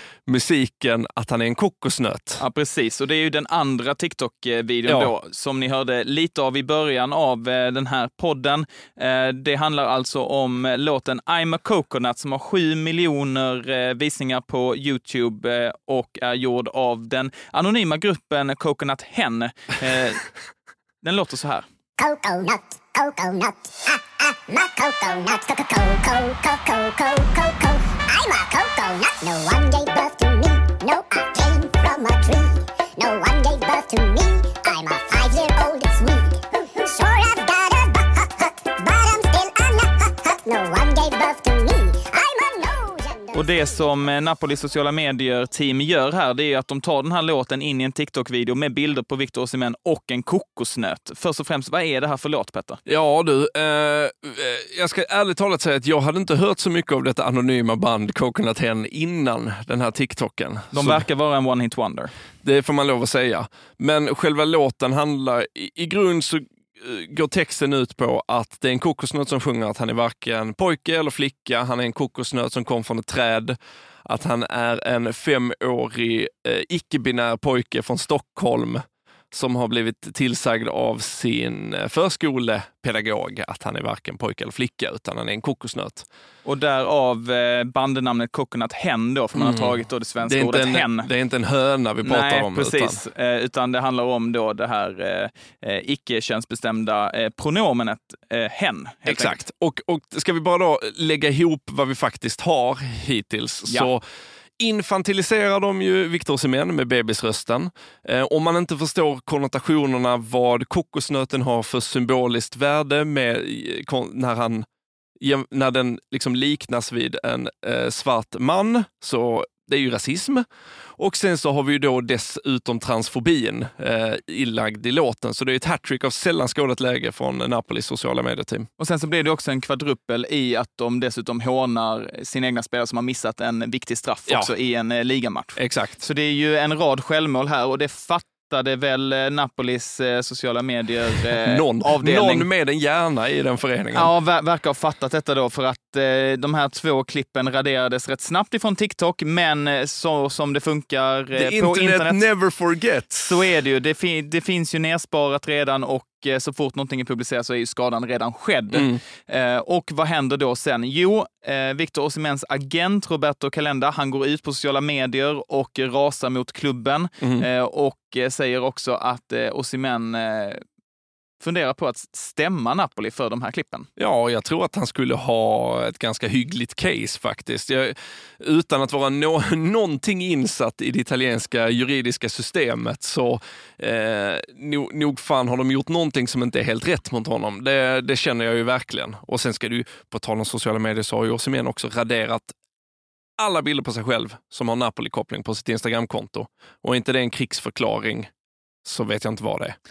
musiken att han är en kokosnöt. Ja, precis. Och det är ju den andra TikTok-videon Ja. då, som ni hörde lite av i början av eh, den här podden. Eh, Det handlar alltså om eh, låten I'm a coconut som har sju miljoner visningar på Youtube och är gjord av den anonyma gruppen Coconut Hen. Den låter så här. Coconut, coconut. Ah, ah, my coconut. Co- I'm a coconut. No one gave birth to me. No, I came from a tree. No one gave birth to me. I'm a Och det som eh, Napolis sociala medier-team gör här, det är att de tar den här låten in i en TikTok-video med bilder på Victor Osimhen och en kokosnöt. Först och främst, vad är det här för låt, Petter? Ja du, eh, jag ska ärligt talat säga att jag hade inte hört så mycket av detta anonyma band Coconut Hen innan den här TikToken. De Så verkar vara en one-hit wonder. Det får man lov att säga. Men själva låten handlar, i, i grund så Eh, går texten ut på att det är en kokosnöt som sjunger att han är varken pojke eller flicka, han är en kokosnöt som kom från ett träd, att han är en femårig eh, icke-binär pojke från Stockholm som har blivit tillsagd av sin eh, förskolepedagog att han är varken pojke eller flicka utan han är en kokosnöt. Och därav eh, bandenamnet Coconut Hen då, för man har tagit då det Det svenska inte ordet en, hen. det är inte en höna vi pratar Nej, om. precis. Utan, Eh, utan det handlar om då det här eh, eh, icke-könsbestämda eh, pronomenet eh, hen. Exakt. Och, och ska vi bara då lägga ihop vad vi faktiskt har hittills Ja. så infantiliserar de ju Victor Semen med bebisrösten. Eh, om man inte förstår konnotationerna vad kokosnöten har för symboliskt värde med, eh, när, han, när den liksom liknas vid en eh, svart man, så det är ju rasism. Och sen så har vi ju då dessutom transfobin eh, inlagd i låten, så det är ett hattrick av sällan skådat läge från Napolis sociala medieteam. Och sen så blir det också en kvadrupel i att de dessutom hånar sina egna spelare som har missat en viktig straff Ja. också i en eh, ligamatch. Exakt. Så det är ju en rad självmål här och det fattade väl eh, Napolis eh, sociala medier eh, Någon, avdelning. någon med en hjärna i den föreningen. Ja, ver verkar ha fattat detta då för att de här två klippen raderades rätt snabbt ifrån TikTok, men så som det funkar på internet, internet never forgets. så är det ju. Det, fi det finns ju nersparat redan och eh, så fort någonting är publicerat så är ju skadan redan skedd. Mm. Eh, och vad händer då sen? Jo, eh, Victor Osimens agent Roberto Calenda, han går ut på sociala medier och rasar mot klubben Mm. eh, och säger också att Osimhen funderar på att stämma Napoli för de här klippen. Ja, jag tror att han skulle ha ett ganska hyggligt case faktiskt. Jag, utan att vara nå någonting insatt i det italienska juridiska systemet så eh, nog, nog fan har de gjort någonting som inte är helt rätt mot honom. Det, det känner jag ju verkligen. Och sen ska du, på tal om sociala medier, så har ju Osimhen också raderat alla bilder på sig själv som har Napoli-koppling på sitt Instagramkonto. Och är inte det en krigsförklaring så vet jag inte vad det är.